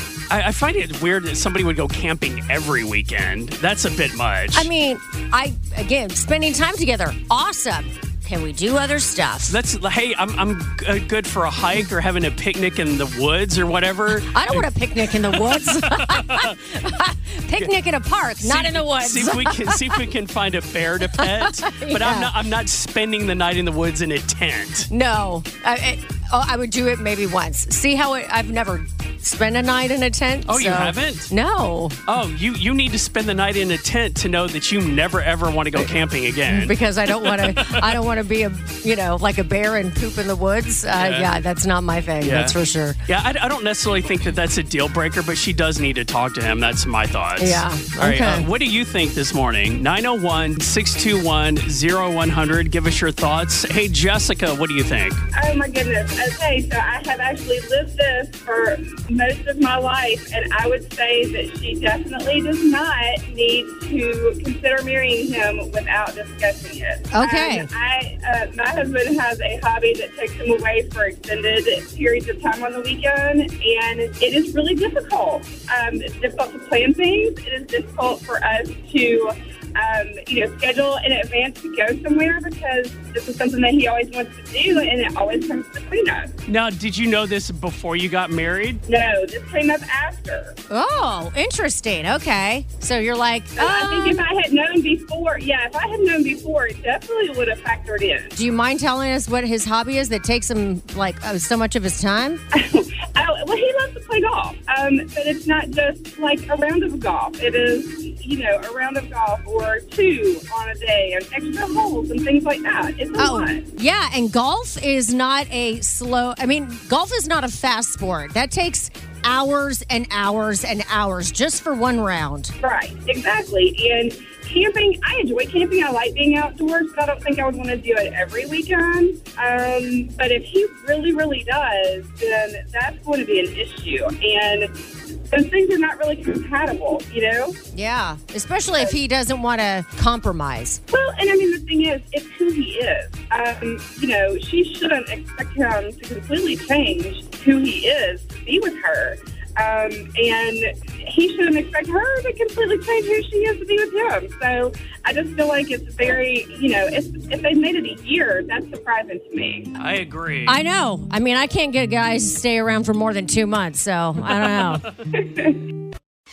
I, I find it weird that somebody would go camping every weekend. That's a bit much. I mean, I again spending time together, awesome. Can we do other stuff? That's hey, I'm I'm uh, good for a hike or having a picnic in the woods or whatever. I don't want a picnic in the woods. picnic in a park, not See- in the woods. See if we can see if we can find a bear to pet. But Yeah. I'm not I'm not spending the night in the woods in a tent. No, I, I, oh, I would do it maybe once. See how it, I've never spent a night in a tent. Oh, you so- haven't? No, Oh, you you need to spend the night in a tent to know that you never ever want to go camping again. because I don't want to. I don't want to be a you know like a bear and poop in the woods. Uh, Yeah. yeah. that's not my thing. Yeah. That's for sure. Yeah, I, I don't necessarily think that that's a deal breaker, but she does need to talk to him. That's my thoughts. Yeah, All right. okay. uh, what do you think this morning? 901 621 0100. Give us your thoughts. Hey, Jessica, what do you think? Oh my goodness. Okay, so I have actually lived this for most of my life, and I would say that she definitely does not need to consider marrying him without discussing it. Okay. Um, I uh, my husband has a hobby that takes him away for extended periods of time on the weekend, and it is really difficult. Um, it's difficult to plan things. It is difficult for us to. Um, you know, schedule in advance to go somewhere because this is something that he always wants to do, and it always comes between us. Now, did you know this before you got married? No, this came up after. Oh, interesting. Okay, so you're like, um, So I think if I had known before, yeah, if I had known before, it definitely would have factored in. do you mind telling us what his hobby is that takes him like oh, so much of his time? Oh, well, he loves to play golf, um, but it's not just like a round of golf. It is, you know, a round of golf or two on a day and extra holes and things like that. It's a Oh. lot. Yeah, and golf is not a slow. I mean, golf is not a fast sport. That takes hours and hours and hours just for one round. Right, exactly. And camping, I enjoy camping. I like being outdoors, but I don't think I would want to do it every weekend. Um, but if he really, really does, then that's going to be an issue. And those things are not really compatible, you know? Yeah, especially if he doesn't want to compromise. Well, and I mean, the thing is, it's who he is. Um, you know, she shouldn't expect him to completely change who he is to be with her. Um, and he shouldn't expect her to completely change who she is to be with him. So I just feel like it's very, you know, it's, if they've made it a year, that's surprising to me. I agree. I know. I mean, I can't get guys to stay around for more than two months, so I don't know.